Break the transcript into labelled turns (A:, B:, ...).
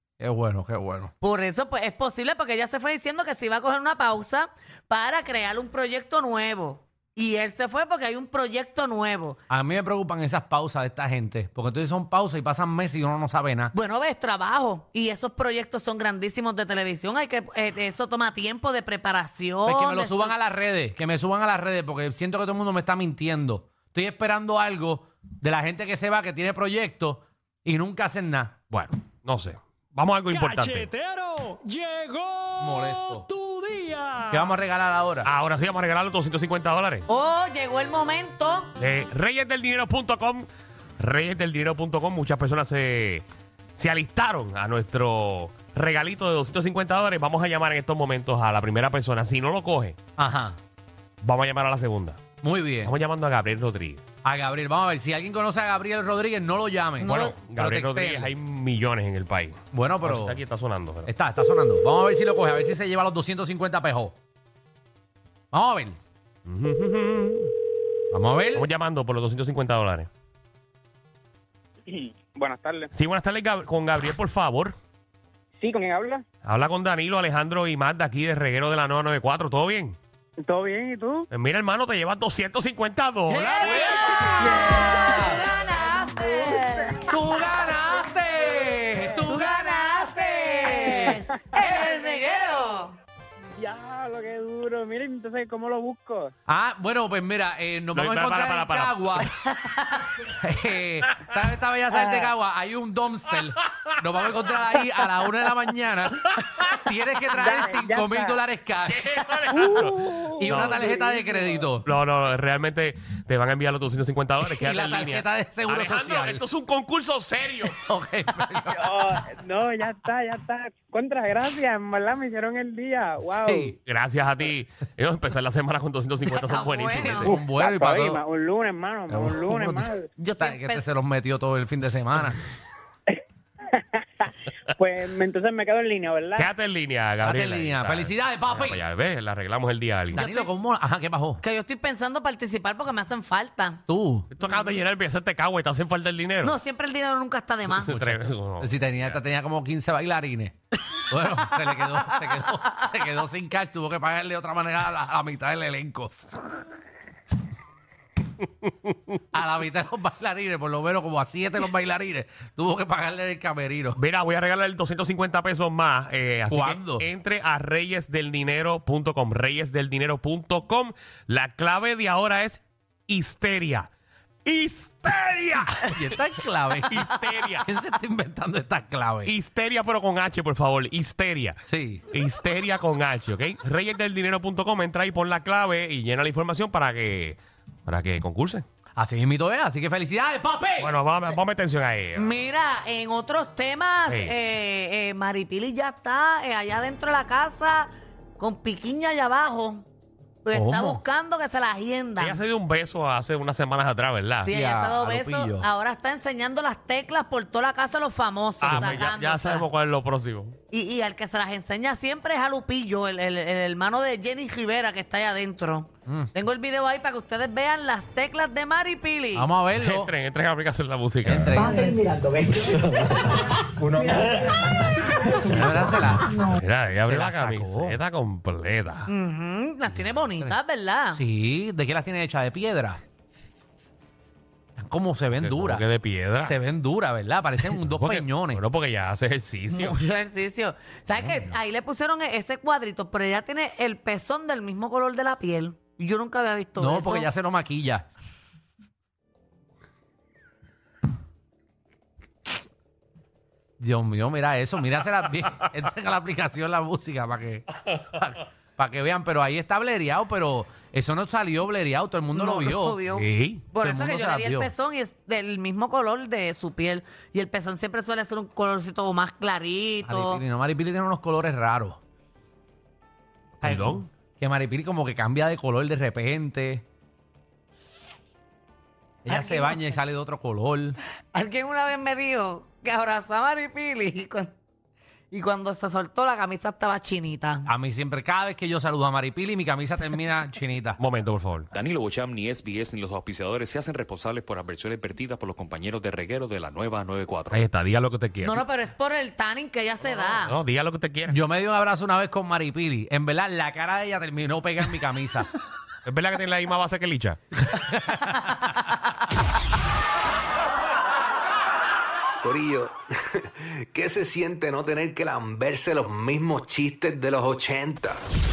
A: Qué bueno, qué bueno.
B: Por eso pues, es posible, porque ella se fue diciendo que se iba a coger una pausa para crear un proyecto nuevo. Y él se fue porque hay un proyecto nuevo.
A: A mí me preocupan esas pausas de esta gente, porque entonces son pausas y pasan meses y uno no sabe nada.
B: Bueno, ves, trabajo. Y esos proyectos son grandísimos de televisión. Hay que, eh, eso toma tiempo de preparación.
A: Pues que me lo
B: de-
A: suban a las redes, que me suban a las redes, porque siento que todo el mundo me está mintiendo. Estoy esperando algo de la gente que se va, que tiene proyectos y nunca hacen nada.
C: Bueno, no sé. Vamos a algo importante.
D: Cachetero, llegó
A: Molesto. Ah,
D: tu día.
A: ¿Qué vamos a regalar ahora?
C: Ahora sí vamos a regalar los 250 dólares.
B: Oh, llegó el momento.
C: de reyesdeldinero.com. Reyesdeldinero.com. Muchas personas se, se alistaron a nuestro regalito de 250 dólares. Vamos a llamar en estos momentos a la primera persona. Si no lo coge,
A: Ajá.
C: vamos a llamar a la segunda.
A: Muy bien.
C: Estamos llamando a Gabriel Rodríguez.
A: A Gabriel, vamos a ver. Si alguien conoce a Gabriel Rodríguez, no lo llamen.
C: Bueno,
A: Pero
C: Gabriel
A: textéenlo.
C: Rodríguez, hay millones en el país.
A: Bueno,
C: No sé
A: pero. este-
C: si aquí está sonando. pero-
A: Está, está sonando. Vamos a ver si lo coge, a ver si se lleva los 250 pejos. Vamos a ver. Vamos a
C: Estamos
A: ver.
C: llamando por los 250 dólares.
E: Buenas tardes.
C: Sí, buenas tardes Gab- con Gabriel, por favor.
E: Sí, ¿con quién habla?
C: Habla con Danilo, Alejandro y Magda aquí de Reguero de la 994. ¿Todo bien?
E: ¿Todo bien? ¿Y tú?
C: Eh, Mira, hermano, te llevas 250
A: ¡Eh!
C: dólares.
B: ¡Ganaste!
A: ¡Tú ganaste! ¡Tú ganaste!
B: ¡El reguero!
E: Ya, lo que duro. Miren, entonces, ¿cómo lo busco?
A: Ah, bueno, pues mira, eh, nos
C: No,
A: vamos a
C: para,
A: encontrar
C: para,
A: en
C: para, para.
A: Cagua. Eh, ¿Sabes esta bella sal
E: Ah.
A: de Cagua? Hay un dumpster. Nos vamos a encontrar ahí a la una de la mañana. Tienes que traer
E: Dale, ya
A: 5 mil
E: está.
A: dólares cash
E: Uh,
A: y una tarjeta de crédito.
C: No, no, no, realmente te van a enviar los 250 dólares. Quédate
A: la
C: en línea.
A: tarjeta de Seguro
C: Alejandro,
A: Social.
C: esto es un concurso serio.
A: Ok, pues, perdón.
E: oh, no, ya está, ya está. Contra, gracias. En verdad, me hicieron el día. Wow.
A: Sí.
C: Gracias a ti. Ellos empezar la semana con 250
B: Está
C: son buenísimos.
B: bueno.
C: ¿viste?
A: Un vuelo y
E: Papi,
A: para todo.
E: ma- Un lunes, hermano. ma- Un lunes,
A: ¿Cómo tú-
E: más.
B: Yo
A: Está-
B: estoy
A: que
B: pe-
A: este se los metió todo el fin de semana.
E: Pues me- entonces me quedo en línea, ¿verdad?
C: Quédate en línea, Gabriel.
A: Date línea. Felicidades, papi.
C: pues Ya ves, le arreglamos el día a alguien.
A: Danilo, ¿cómo? Ajá, ¿qué pasó?
B: Que yo estoy pensando participar porque me hacen falta.
A: Tú.
C: Tú acabas de llenar el pieza te cago y te hace falta el dinero.
B: No, siempre el dinero nunca está de más.
C: Se atreve, no.
A: Si tenía, esta tenía como 15 bailarines. Bueno, se le quedó, se quedó, se quedó sin cash. Tuvo que pagarle de otra manera a la, a la mitad del elenco. A la mitad de los bailarines, por lo menos como a siete de los bailarines, tuvo que pagarle el camerino.
C: Mira, voy a regalar 250 pesos más. Eh, así
A: ¿Cuándo?
C: que entre a reyesdeldinero.com. Reyesdeldinero.com. La clave de ahora es histeria. ¡Histeria!
A: Y esta es clave.
C: ¡Histeria!
A: ¿Quién se está inventando esta clave?
C: Histeria, pero con H, por favor. Histeria.
A: Sí.
C: Histeria con H, ¿ok? Reyesdeldinero.com, entra ahí, pon la clave y llena la información para que, para que concursen.
A: Así mismito es, así que felicidades, papi.
C: Bueno, vamos, ponme atención ahí.
B: Mira, en otros temas,
C: Sí.
B: eh, eh, Maripili ya está eh, allá dentro de la casa con piquiña allá abajo. Pues está
A: ¿Cómo?
B: buscando que se la agenda.
C: Ella se dio un beso hace unas semanas atrás, ¿verdad?
B: Sí,
A: Ya,
B: ella se ha dado
A: a
B: besos.
A: Lupillo.
B: Ahora está enseñando las teclas por toda la casa a los famosos.
C: Ah, pues ya, ya
B: sacándoselas.
C: sabemos cuál es lo próximo.
B: Y, y al que se las enseña siempre es a Lupillo, el, el- el hermano de Jenny Rivera que está allá adentro.
C: Mm.
B: Tengo el video ahí para que ustedes vean las teclas de Maripili.
A: Vamos a verlo.
C: Entren, entren a aplicación de la música.
A: Entre. Ábrasela.
C: Mira, ella abrió
A: Se
C: la,
A: la sacó. Mm,
C: camiseta completa.
B: Ujú, las tiene bonitas, ¿verdad?
A: Sí, ¿de qué las tiene hechas? De piedra. Como se ven
C: Que como
A: duras.
C: Que de piedra.
A: Se ven duras, ¿verdad? Parecen un- dos
C: Porque-
A: peñones.
C: Bueno, porque ya hace ejercicio.
B: Mucho ejercicio. ¿Sabes qué? Ahí le pusieron e- ese cuadrito, pero ella tiene el pezón del mismo color de la piel. Yo nunca había visto eso.
A: No, porque ya se lo maquilla. Dios mío, mira eso, mírasela bien. Entren a la aplicación la música para que, para, que vean. Pero ahí está blereado, pero eso no salió blereado, todo el mundo
B: No,
A: lo vio.
B: no lo vio.
C: Sí.
A: Todo
B: Por
A: el
B: eso es
A: mundo
B: que yo
A: se
B: le
A: la
B: vi el
A: vio.
B: pezón y es del mismo color de su piel. Y el pezón siempre suele ser un colorcito más clarito.
A: Maripili, no, Maripili tiene unos colores raros. Ay,
C: ¿Perdón?
A: Que Maripili como que cambia de color de repente. Ella
B: Ay,
A: se
B: qué
A: baña y sale de otro color.
B: Alguien una vez me dijo que abrazó a Maripili y cuan- y cuando se soltó la camisa estaba chinita.
A: A mí siempre, cada vez que yo saludo a Maripili, mi camisa termina chinita.
C: Un momento, por favor.
F: Danilo Bocham, ni SBS, ni los auspiciadores se hacen responsables por adversiones vertidas por los compañeros de reguero de la nueva 94.
C: Ahí está, diga lo que usted quiera.
B: No, no, pero es por el tanning que ella
A: Oh,
B: se da.
C: No, diga lo que usted quiera.
A: Yo me di un abrazo una vez con Maripili. En verdad, la cara de ella terminó pegada en mi camisa.
C: ¿Es verdad que tiene la misma base que Licha?
G: Corillo, ¿qué se siente no tener que lamberse los mismos chistes de los 80?